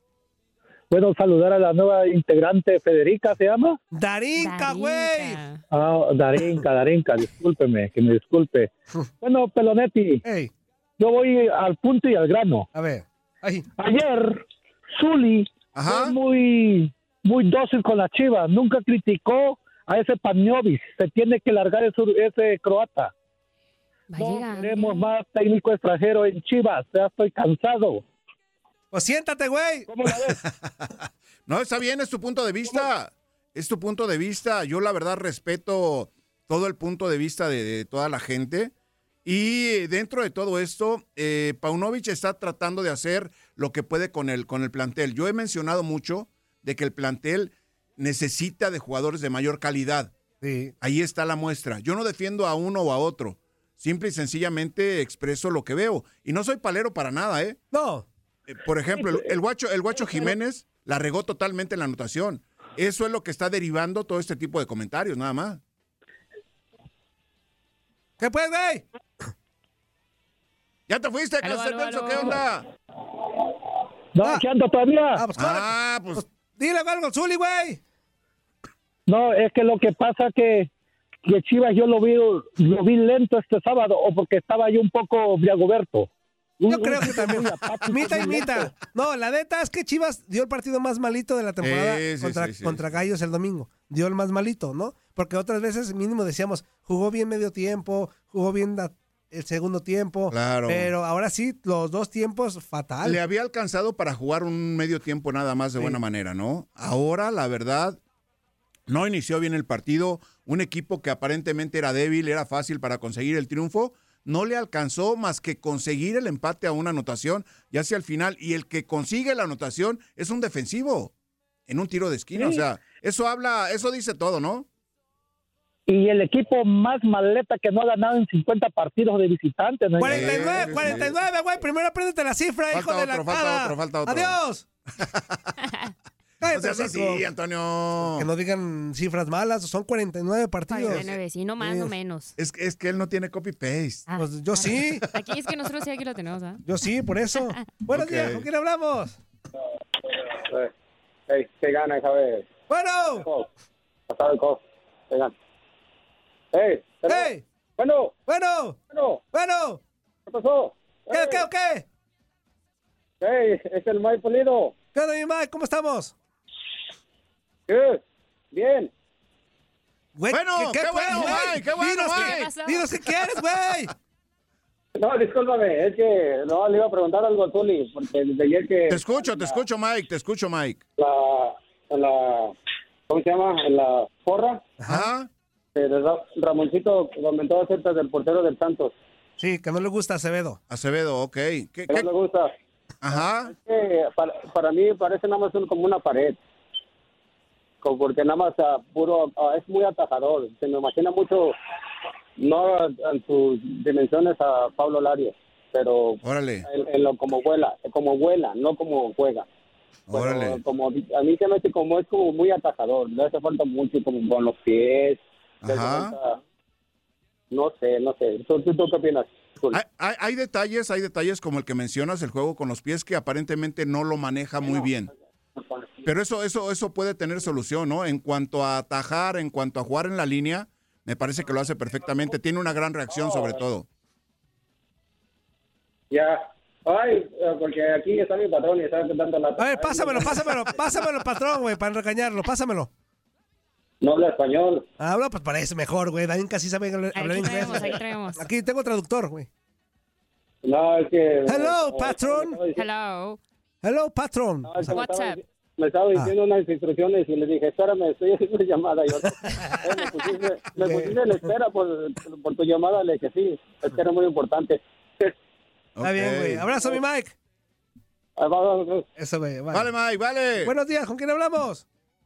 Bueno, saludar a la nueva integrante, Federica, ¿se llama? Darinka, güey. Darinka. Ah, Darinka, Darinka, discúlpeme, que me disculpe. Bueno, Pelonetti, Ey, yo voy al punto y al grano. a ver. Ay, Ayer, Zuli Ajá. fue muy, muy dócil con la chiva. Nunca criticó a ese Paniovis. Se tiene que largar ese, ese croata. No Vallega. queremos más técnico extranjero en Chivas. Ya estoy cansado. pues siéntate, güey. ¿Cómo la ves? No, está bien, es tu punto de vista. Es tu punto de vista. Yo la verdad respeto todo el punto de vista de, de toda la gente. Y eh, dentro de todo esto, eh, Paunovic está tratando de hacer lo que puede con el, con el plantel. Yo he mencionado mucho de que el plantel necesita de jugadores de mayor calidad. Sí. Ahí está la muestra. Yo no defiendo a uno o a otro. Simple y sencillamente expreso lo que veo. Y no soy palero para nada, ¿eh? No, Eh, Por ejemplo, el, el guacho, el guacho Jiménez la regó totalmente en la anotación. Eso es lo que está derivando todo este tipo de comentarios, nada más. ¿Qué pues, güey? ¿Ya te fuiste, Aló, Carlos aló, Alonso? aló. ¿Qué onda? No, Ah. ¿qué ando todavía? Ah, pues, córrele. Ah, pues Dile algo al Zuli, güey. No, es que lo que pasa que, que Chivas yo lo vi lo vi lento este sábado o porque estaba yo un poco Briagoberto. Yo creo que también. Mita y mita. No, la neta es que Chivas dio el partido más malito de la temporada Sí, sí, contra, sí, sí, contra sí. Gallos el domingo. Dio el más malito, ¿no? Porque otras veces mínimo decíamos, jugó bien medio tiempo, jugó bien la- el segundo tiempo. Claro. Pero ahora sí, los dos tiempos fatal. le había alcanzado para jugar un medio tiempo nada más de buena manera, ¿no? Ahora, la verdad, no inició bien el partido. Un equipo que aparentemente era débil, era fácil para conseguir el triunfo. No le alcanzó más que conseguir el empate a una anotación, ya sea al final. Y el que consigue la anotación es un defensivo en un tiro de esquina. O sea, eso habla, eso dice todo, ¿no? Y el equipo más maleta que no ha ganado en 50 partidos de visitantes. ¿no? 49, Sí, 49, güey. Primero apréndete la cifra, Falta hijo de la otro, falta cara. otro, falta otro. Adiós. de No seas Tampico. así, Antonio. Que no digan cifras malas, son 49 partidos. 49, sí, no más, no Sí. menos. Es, que- es que él no tiene copy-paste. Pues yo sí, Aquí es que nosotros sí aquí lo tenemos, ¿ah? yo sí, por eso. Buenos Ok. días, ¿con quién hablamos? Eh, Hey, se gana esa vez. Bueno, Pasado el cof. Se gana. Hey, hey, Bueno, bueno, bueno, bueno, ¿qué pasó? ¿qué, qué, qué? Hey, es el Mike Pulido. ¿Qué onda, mi Mike? ¿Cómo estamos? Good. Bien. Güey, Bueno, qué fue, bueno, Mike, qué bueno, Dinos, Mike. qué- ¿Qué pasó? dinos qué quieres, güey. No, discúlpame, es que no le iba a preguntar algo a Tuli, porque desde ayer que Te escucho, te escucho, Mike, te escucho, Mike. la, la, ¿cómo se llama? La porra, Ajá. eh, de Ra- Ramoncito comentó acerca del portero del Santos. Sí, que no le gusta a Acevedo. Acevedo, ok. ¿Qué- Que no qué- me gusta. Ajá. Eh, para, para mí parece nada más un- como una pared. Como porque nada más ah, puro, ah, es muy atajador. Se me imagina mucho, no a- en sus dimensiones a Pablo Larios, pero Órale, en, en lo como vuela, como vuela, no como juega. Pero órale. como a mí se me hace como es como muy atajador, le hace falta mucho como con los pies. le hace Ajá. falta- no sé, no sé. ¿Tú, tú, tú qué opinas? Juli? Hay, hay- hay detalles, hay detalles como el que mencionas, el juego con los pies, que aparentemente no lo maneja muy bien. Pero eso, eso, eso puede tener solución, ¿no? En cuanto a atajar, en cuanto a jugar en la línea, me parece que lo hace perfectamente. Tiene una gran reacción sobre todo. Ya. Ah, Ay, eh, porque aquí está mi patrón y está dando la... A ver, pásamelo, pásamelo, pásamelo, patrón, güey, para regañarlo, pásamelo. No habla español. Ah, no, pues parece mejor, güey. Darín casi sabe hablar hablar Aquí inglés. traemos, güey. aquí traemos. Aquí tengo traductor, güey. No, es que... Hello, eh, patrón. me estaba diciendo- Hello. Hello, patrón. no, Ah, es que me What's estaba up? dic- Me estaba diciendo unas instrucciones y le dije, espérame, estoy haciendo una llamada. Y yo, eh, me pusiste, me pusiste en espera por, por tu llamada. Le dije, sí, es que era muy importante. Está bien, Ok. güey. Abrazo, mi Mike. Ah, va, va, va. Eso, güey. vale. Vale, Mike, vale. Buenos días, ¿con quién hablamos?